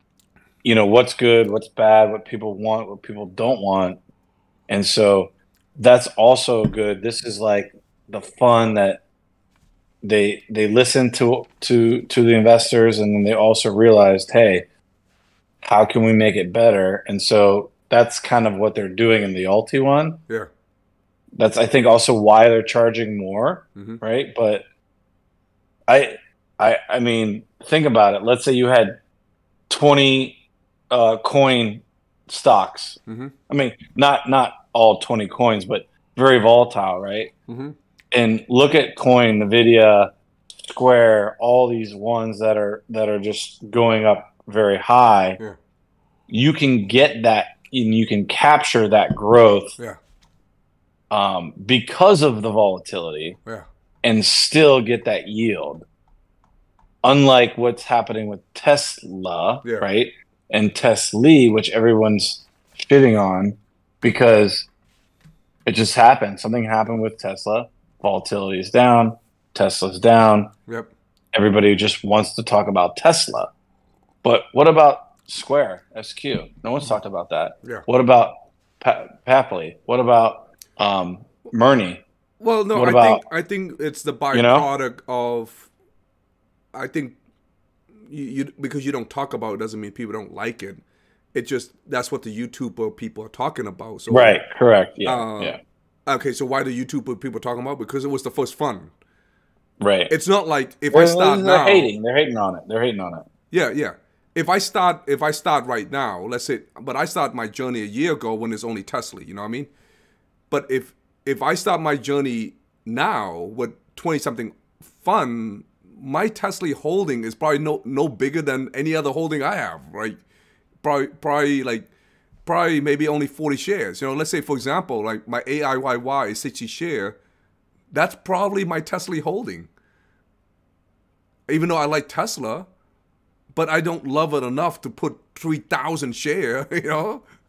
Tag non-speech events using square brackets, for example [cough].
you know, what's good, what's bad, what people want, what people don't want, and so that's also good. This is like the fun that they they listened to to to the investors, and then they also realized, hey, how can we make it better? And so that's kind of what they're doing in the ULTY one. Yeah. That's I think also why they're charging more, Mhm. right? But I I I mean, think about it. Let's say you had 20 uh coin stocks. Mhm. I mean, not not all 20 coins, but very volatile, right? hmm and look at coin nvidia square all these ones that are that are just going up very high Yeah. you can get that and you can capture that growth Yeah. um, because of the volatility Yeah. and still get that yield unlike what's happening with Tesla, right? And Tesla, which everyone's shitting on because it just happened. Something happened with Tesla. Volatility is down. Tesla's down. Yep. Everybody just wants to talk about Tesla. But what about Square, SQ? No one's talked about that. Yeah. What about pa- Papley? What about um, MRNY? Well, no, What I about- think I think it's the You know? byproduct of. I think you, you because you don't talk about it doesn't mean people don't like it. It just that's what the YouTuber people are talking about. So Right, correct. Yeah, Uh, yeah. Okay, so why the YouTuber people talking about? Because it was the first fun. Right. It's not like if I Well, start they're now. hating. They're hating on it. They're hating on it. Yeah, yeah. If I start, if I start right now, let's say, but I start my journey a year ago when it's only Tesla. You know what I mean? But if if I start my journey now with twenty something fun, my Tesla holding is probably no no bigger than any other holding I have. Right? Probably probably like probably maybe only forty shares. You know, let's say for example, like my AIYY is sixty share. That's probably my Tesla holding. Even though I like Tesla, but I don't love it enough to put three thousand share, [laughs] you know,